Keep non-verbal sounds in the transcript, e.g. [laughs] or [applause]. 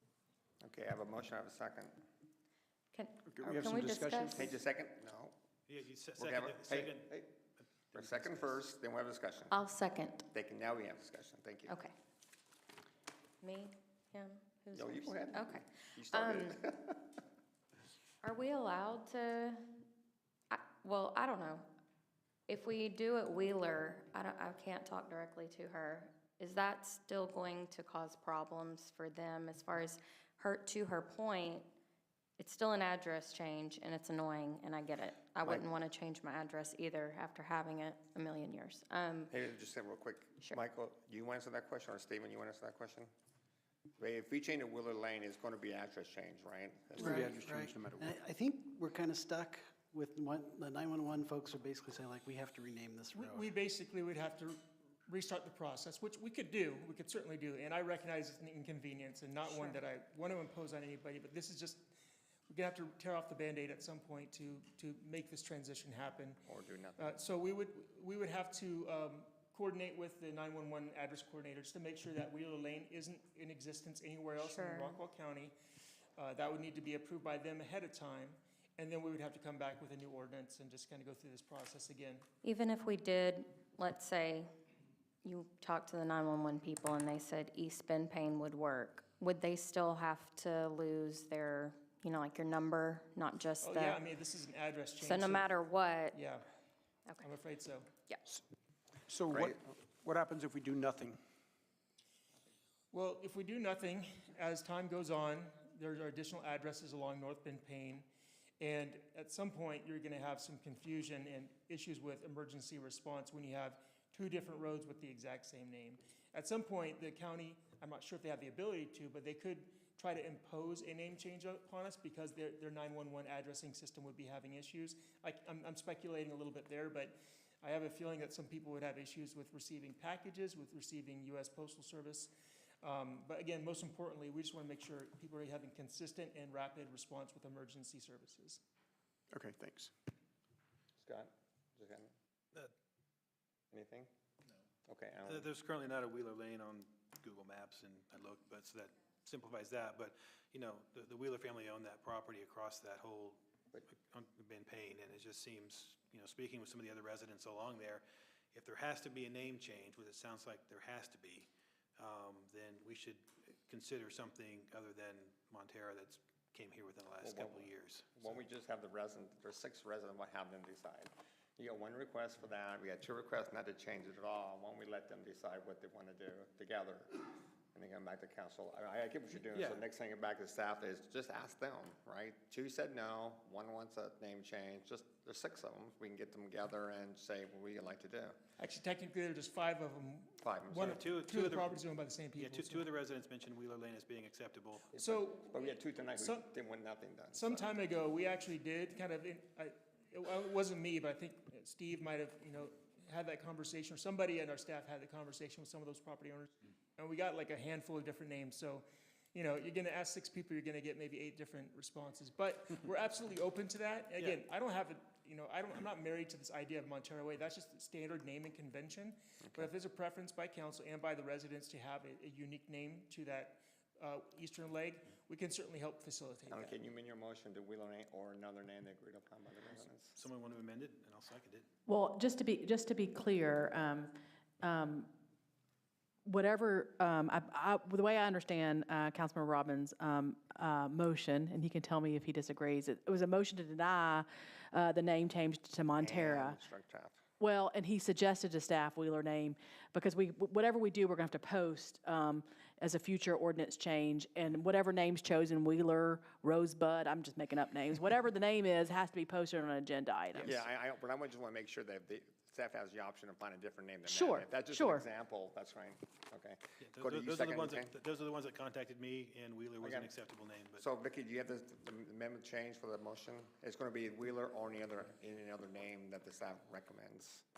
Okay, I have a motion, I have a second. Can, Okay, we have can some we discussion. discuss? Page a second? No. Yeah, you se- We're gonna second, have a- second. hey, hey. For a second first, then we have a discussion. I'll second. Thank you, now we have discussion, thank you. Um, Okay. Me, him, who's No, you go first? ahead. Okay. You um, started [laughs] it. Are we allowed to, I, well, I don't know. If we do it Wheeler, I don't, I can't talk directly to her. Is that still going to cause problems for them as far as her, to her point? It's still an address change and it's annoying and I get it. I wouldn't want to change my address either after having it a million years. Um, Hey, just say real quick. Sure. Michael, do you want to answer that question, or Stephen, you want to answer that question? Ray, If we change to Wheeler Lane, it's going to be address change, right? That's- Right, address change no right. matter what. And I I think we're kind of stuck with what, the 911 folks are basically saying, like, we have to rename this We- road. We basically would have to restart the process, which we could do, we could certainly do. And I recognize it's an inconvenience and not one that I want to impose on anybody, but this is just, we're going to have to tear off the Band-Aid at some point to, to make this transition happen. Or do nothing. Uh, So we would, we would have to um, coordinate with the 911 address coordinator just to make sure that Wheeler Lane isn't in existence anywhere else in Sure. Rockwell County. Uh, That would need to be approved by them ahead of time, and then we would have to come back with a new ordinance and just kind of go through this process again. Even if we did, let's say, you talked to the 911 people and they said East Bend Payne would work, would they still have to lose their, you know, like your number, not just Oh, yeah, I the? mean, this is an address change. So no matter what, Yeah, okay, I'm afraid so. yeah. So what, Right. what happens if we do nothing? Well, if we do nothing, as time goes on, there are additional addresses along North Bend Payne. And at some point, you're gonna have some confusion and issues with emergency response when you have two different roads with the exact same name. At some point, the county, I'm not sure if they have the ability to, but they could try to impose a name change upon us because their, their 911 addressing system would be having issues. I, I'm, I'm speculating a little bit there, but I have a feeling that some people would have issues with receiving packages, with receiving US Postal Service. Um, But again, most importantly, we just want to make sure people are having consistent and rapid response with emergency services. Okay, thanks. Scott, just got Uh, anything? No. Okay, Alan. There- There's currently not a Wheeler Lane on Google Maps, and I looked, but, so that simplifies that. But, you know, the the Wheeler family owned that property across that whole, on Ben Payne, and it just seems, you know, speaking with some of the other residents along there, if there has to be a name change, which it sounds like there has to be, um, then we should consider something other than Montera that's came here within the last Well, couple of years. Why don't we just have the resident, there's six residents, we'll have them decide. You got one request for that, we got two requests not to change it at all, why don't we let them decide what they want to do together? And then come back to council, I, I get what you're doing, so Yeah. next thing back to staff is just ask them, right? Two said no, one wants a name change, just, there's six of them, we can get them together and say what we'd like to do. Actually, technically, there are just five of them. Five, I'm One sorry. of, Two- two two of of the the- properties owned by the same Yeah, people. two, two of the residents mentioned Wheeler Lane as being acceptable. So But we had two tonight who Some- didn't want nothing done. so- some time ago, we actually did kind of, in- I- it wa- it wasn't me, but I think Steve might have, you know, had that conversation, or somebody in our staff had the conversation with some of those property owners. And we got like a handful of different names, so, you know, you're gonna ask six people, you're gonna get maybe eight different responses. But we're absolutely open to that. Again, I don't have, a you know, I don't, I'm not married to this idea of Montero Way, that's just standard naming convention. But if there's a preference by council and by the residents to have a, a unique name to that, uh, eastern leg, we can certainly help facilitate Alan, that. can you amend your motion to Wheeler Lane or another name they agreed upon by the residents? Someone want to amend it, and I'll second it. Well, just to be, just to be clear, um, um, whatever, um, I, I, the way I understand, uh, Councilmember Robbins', um, uh, motion, and he can tell me if he disagrees, it it was a motion to deny, uh, the name change to Montera. And Struck tap. Well, and he suggested to staff Wheeler name, because we, whatever we do, we're gonna have to post, um, as a future ordinance change, and whatever name's chosen, Wheeler, Rosebud, I'm just making up names, whatever the name is, has to be posted on an agenda item. Yeah, I, I, but I would just want to make sure that the staff has the option of finding a different name than that. Sure, If that's just an sure. example, that's fine, okay. Those Go are- to you those are the second, ones okay? that- Those are the ones that contacted me, and Wheeler was got an it. acceptable name, but. So Vicky, do you have this amendment change for the motion? It's going to be Wheeler or any other, any other name that the staff recommends?